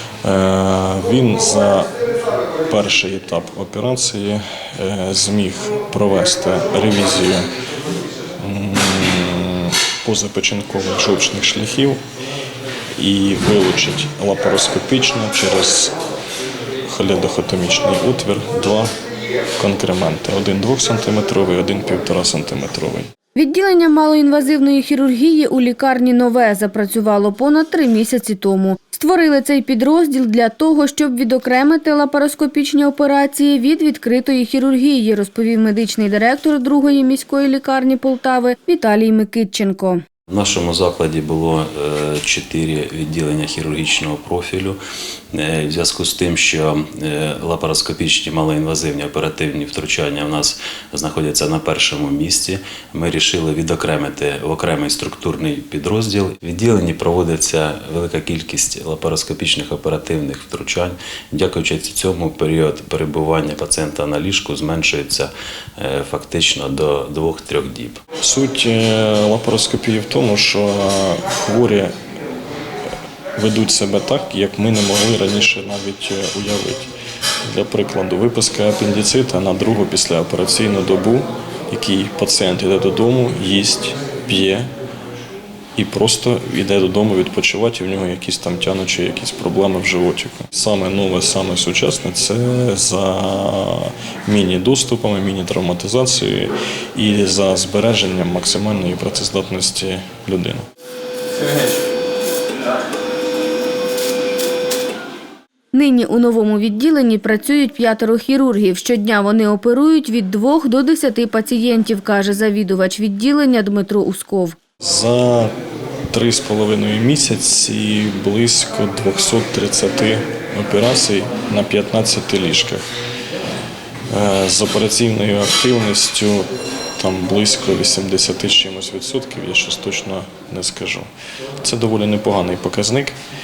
Е, Він за перший етап операції е, зміг провести ревізію позапечінкових жовчних шляхів і вилучити лапароскопічно через холедохотомічний отвір два конкременти. Один 2 см, один 1,5 см. Відділення малоінвазивної хірургії у лікарні «Нове» запрацювало понад три місяці тому. Створили цей підрозділ для того, щоб відокремити лапароскопічні операції від відкритої хірургії, розповів медичний директор другої міської лікарні Полтави Віталій Микитченко. В нашому закладі було е, чотири відділення хірургічного профілю. Е, В зв'язку з тим, що е, лапароскопічні малоінвазивні оперативні втручання в нас знаходяться на першому місці, ми вирішили відокремити в окремий структурний підрозділ. В відділенні проводиться велика кількість лапароскопічних оперативних втручань. Дякуючи цьому, період перебування пацієнта на ліжку зменшується фактично до 2-3 діб. Суть лапароскопії в тому, що хворі ведуть себе так, як ми не могли раніше навіть е, уявити. Для прикладу, виписка апендицита на другу післяопераційну добу, який пацієнт йде додому, їсть, п'є і просто йде додому відпочивати, і в нього якісь там тянучі якісь проблеми в животику. Саме нове, саме сучасне це за міні-доступами, міні-травматизацією і за збереженням максимальної працездатності людини. Нині у новому відділенні працюють п'ятеро хірургів. Щодня вони оперують від двох до десяти пацієнтів, каже завідувач відділення Дмитро Усков. За три з половиною місяці близько 230 операцій на 15 ліжках. Е, З операційною активністю там близько 80 з чимось відсотків, я щось точно не скажу. Це доволі непоганий показник,